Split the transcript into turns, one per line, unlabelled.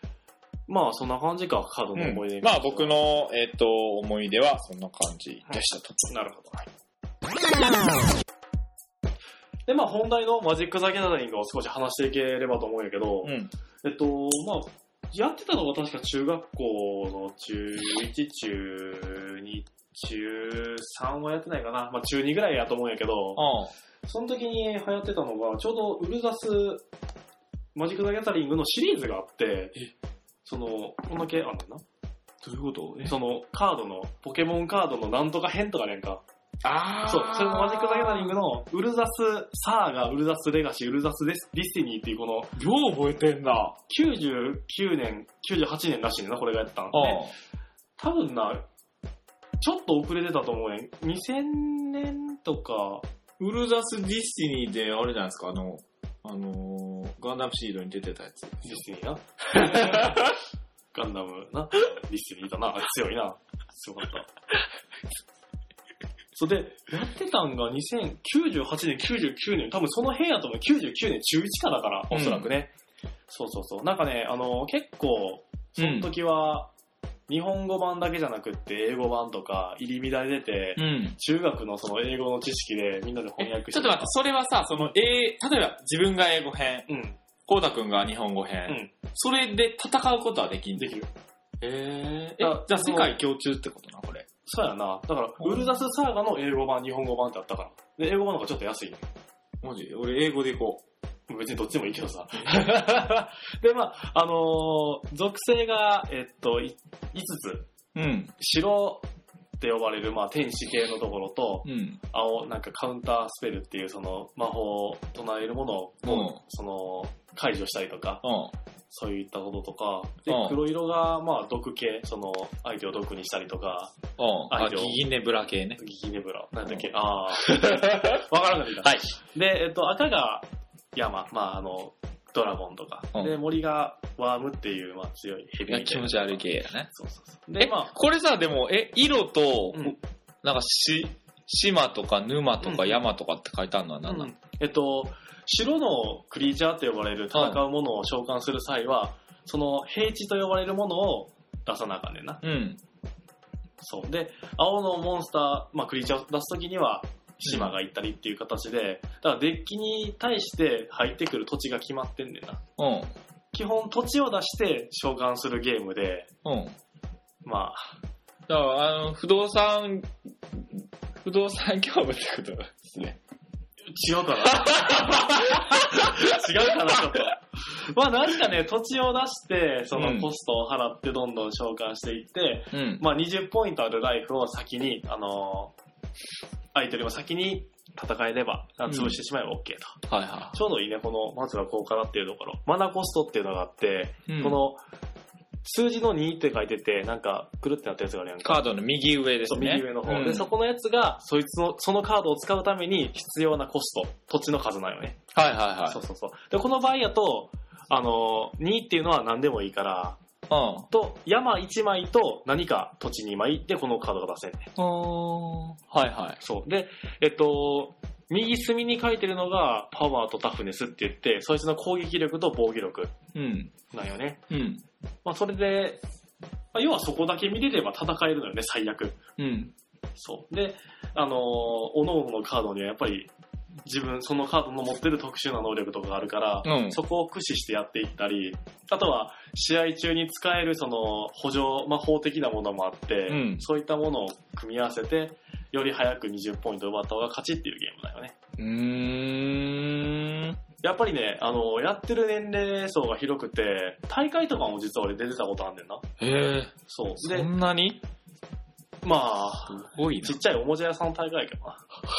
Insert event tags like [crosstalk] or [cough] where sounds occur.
まあそんな感じか、カードの思い出、
うんまあ僕。の、えっと思い出はそんな感じでしたと。
なるほど。で、まあ本題のマジック・ザ・ギャザリングを少し話していければと思うんやけど、
うん。
えっと、まあ、やってたのが確か中学校の中1、中2、中3はやってないかな。まあ中2ぐらいやと思うんやけど、
あ
その時に流行ってたのが、ちょうどウルザスマジック・ザ・ギャザリングのシリーズがあって
え、
その、こんだけあんねんな。
どういうこと
そのカードの、ポケモンカードのなんとか編とかねんか。
ああ。
そう、それもマジック・ザ・ギャザリングのウルザス・サーガ、ウルザス・レガシー、ウルザス・ディスディスティニーっていうこの
よう覚えてんな。あ
99年、98年らしいねんな、これがやってたんで。多分な、ちょっと遅れてたと思うねん。2000年とか、
ウルザス・ディスティニーであれじゃないですか、あの、あのーガンダムシードに出てたやつ。
ディスティニーな。 [laughs] ガンダムな。ディスティニーだな。強いな。強かった。それで、やってたんが2098年、99年、多分その辺やと思う。99年中1かだから、
うん
おそらくね。そうそうそう。なんかね、あの、結構、その時は、日本語版だけじゃなくって、英語版とか入り乱れてて、
ん。
中学のその英語の知識でみんなで
え
翻訳して
ちょっと待って、それはさ、その、えー、例えば自分が英語編、
て。うん。
コウタくんが日本語編、
うん
それで戦うことはできん
できる。
え
ー
じゃあ世界共通ってことな、これ。
そうやな。だから、
うん
ウルザスサーガの英語版、日本語版ってあったから。で、英語版の方がちょっと安いね。
マジ俺英語でいこ
別にどっちでもいいけど
[laughs]
さ。で、まあ、あのー属性が、えっと、5つ。
う。うん。
白って呼ばれる、まあ、天使系のところと、
うん。
青、なんかカウンタースペルっていう、その、魔法を唱えるものを、
うん
その、解除したりとか、
うん。
そういったこととか、で
うん、
黒色が、まあ、毒系、その、相手を毒にしたりとか、
うん。
あ
あ、ギギネブラ
[laughs]
系ね。
ギギネブラ。なんだっけ、
うん
ああ。わからなくなった。
はい。
で、えっと、赤が山、まあ、あの、ドラゴンとか。
うん
で、森がワームっていう、まあ、強いヘ
い
ビ
や
みた
気
いな
持ち悪い。系やね。
そうそうそう。
え
で、、まあ、
これさ、でも、え、色と、
うん
なんかし、島とか沼とか
うん
山とかって書いてあるのは
う
何なの
ん、えっと、白のクリーチャーと呼ばれる戦うものを召喚する際は、その平地と呼ばれるものを出さなあかんねんな。
うん。
そう。で、青のモンスター、まあ、クリーチャーを出すときには、島が行ったりっていう形で、だからデッキに対して入ってくる土地が決まってんねんな。
うん。
基本土地を出して召喚するゲームで、
うん。
まあ、
だから、あの、不動産、不動産業務ってことですね。
違うかな違うかなちょっと。まあなんかね、土地を出して、そ
うん
のコストを払ってどんどん召喚していって、
うん。
まあ20ポイントあるライフを先に、あのー相手よりも先に戦えれば、あ潰してしまえば OK と。
はいは
ちょうどいいね、この、まずはこうかなっていうところ。マナコストっていうのがあって、
い。うん
こ、の、数字の2って書いてて、なんか、くるってなったやつがあるやんか。
カードの右上です
そう
ね。
右上の方、
うん
で、そこのやつが、そいつの、そのカードを使うために必要なコスト、土地の数なのね。
はいはいはい。
そうそうそう。で、この場合やと、あの、2っていうのは何でもいいから、
うん。
と、山1枚と何か土地2枚でこのカードが出せんね。
おーはいはい。
そう。で、えっと、右隅に書いてるのが、パワーとタフネスって言って、そいつの攻撃力と防御力
うん。
なんよね。
うん。
まあ、それで、まあ、要はそこだけ見れれば戦えるのよね、最悪。
うん。
そう。で、あのー、おののカードにはやっぱり、自分、そのカードの持ってる特殊な能力とかがあるから、
うん。
そこを駆使してやっていったり、あとは、試合中に使えるその、補助魔法的なものもあって、
うん
そういったものを組み合わせて、より早く20ポイント奪った方が勝ちっていうゲームだよね。
うーん。
やっぱりね、あの、やってる年齢層が広くて、大会とかも実は俺出てたことあんねんな。
へえ。
そう。
そ
で、
んなに
まあ、
すごい
ちっちゃいおもちゃ屋さんの大会やけどな。
な。